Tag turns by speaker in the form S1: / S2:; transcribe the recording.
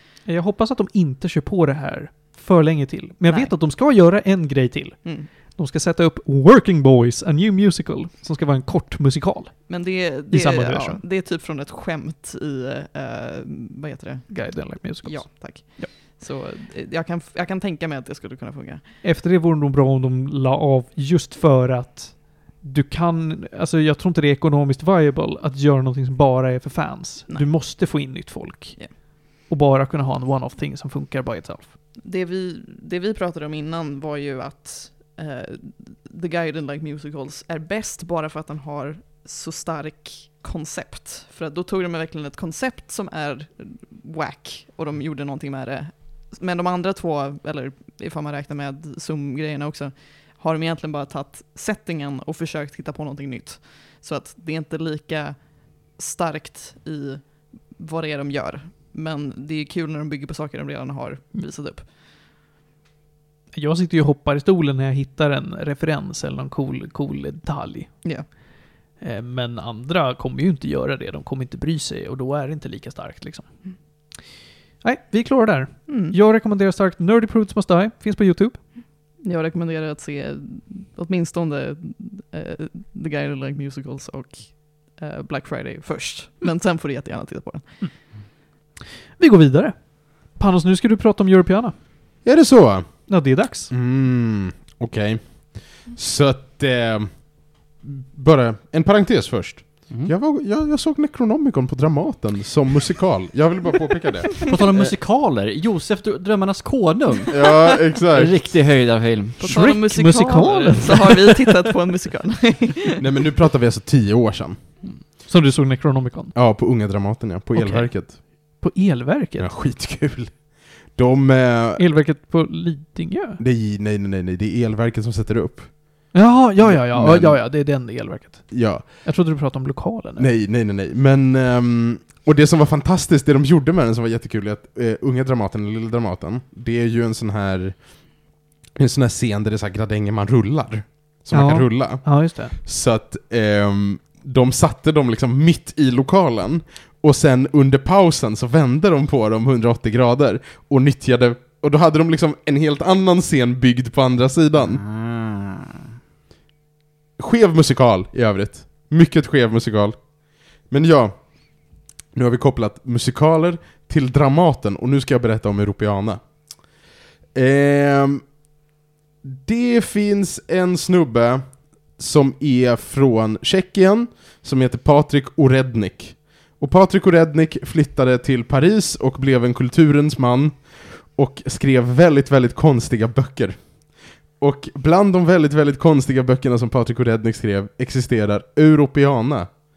S1: Jag hoppas att de inte kör på det här för länge till. Men jag
S2: Nej.
S1: vet att de ska göra en grej till.
S2: Mm.
S1: De ska sätta upp Working Boys, A New Musical, som ska vara en kort musikal.
S2: Men det, det,
S1: samma
S2: ja,
S1: universum.
S2: det är typ från ett skämt i, eh, vad heter det?
S1: Guide and like musicals.
S2: Ja, tack.
S1: Ja.
S2: Så eh, jag kan, jag kan tänka mig att det skulle kunna funka.
S1: Efter det vore det nog bra om de la av just för att du kan, alltså jag tror inte det är ekonomiskt viable att göra någonting som bara är för fans.
S2: Nej.
S1: Du måste få in nytt folk.
S2: Ja.
S1: Och bara kunna ha en one-off thing som funkar by itself.
S2: det vi, det vi pratade om innan var ju att eh, The Guide and Like Musicals är bäst bara för att den har så stark koncept. För att då tog de verkligen ett koncept som är wack och de gjorde någonting med det. Men de andra två, eller ifall man räknar med Zoom-grejerna också, har de egentligen bara tagit settingen och försökt hitta på någonting nytt. Så att det är inte lika starkt i vad det är de gör. Men det är kul när de bygger på saker de redan har visat upp.
S1: Jag sitter ju och hoppar i stolen när jag hittar en referens eller någon cool, cool detalj.
S2: Ja.
S1: Eh, Men andra kommer ju inte göra det, de kommer inte bry sig och då är det inte lika starkt liksom.
S2: Mm.
S1: Nej, vi är klara där.
S2: Mm.
S1: Jag rekommenderar starkt Nerdy Prudes Must Die, finns på YouTube.
S2: Jag rekommenderar att se åtminstone eh, The Guy Who Like Musicals och eh, Black Friday först. Men sen får du jättegärna titta på den.
S1: Vi går vidare. Panos, nu ska du prata om Europeana.
S3: Är det så?
S1: Ja, det är dags.
S3: Mm, okej. Så att... Eh, bara en parentes först.
S4: Mm.
S3: Jag, var, jag, jag såg Necronomicon på Dramaten som musikal. Jag vill bara påpeka det.
S4: På tal om musikaler, Josef Dr- Drömmarnas Konung.
S3: Ja, exakt.
S4: Riktig höjdarfilm.
S2: På tal om
S1: Shrek,
S2: musikaler
S1: musikalen.
S2: så har vi tittat på en musikal.
S3: Nej men nu pratar vi alltså tio år sedan.
S1: Som du såg Necronomicon.
S3: Ja, på Unga Dramaten ja. På
S1: Okej.
S3: Elverket.
S1: På Elverket.
S3: Ja, skitkul. De... Eh,
S1: Elverket på Lidingö?
S3: nej, nej, nej, nej, det är Elverket som sätter upp.
S1: Ja, ja, ja, ja,
S3: Men-
S1: ja, ja, det är den elverket.
S3: Ja.
S1: Jag trodde du pratade om lokalen. nu.
S3: Nej, nej, nej, nej. Men... ehm, och det som var fantastiskt, det de gjorde med den som var jättekul, är att eh, Unga Dramaten, eller Lilla Dramaten, det är ju en sån här... En sån här scen där det är så här gradänger man rullar. Som man
S1: Ja.
S3: kan rulla.
S1: Ja, just det.
S3: Så att ehm, de satte dem liksom mitt i lokalen och sen under pausen så vände de på dem 180 grader och nyttjade och då hade de liksom en helt annan scen byggd på andra sidan.
S4: Ah.
S3: Skev musikal i övrigt. Mycket skev musikal. Men ja, nu har vi kopplat musikaler till Dramaten och nu ska jag berätta om Europeana. Ehm, det finns en snubbe som är från Tjeckien, som heter Patrik Orednik. Och Patrik Orednik flyttade till Paris och blev en kulturens man och skrev väldigt, väldigt konstiga böcker. Och bland de väldigt, väldigt konstiga böckerna som Patrik Orednik skrev existerar Europeana,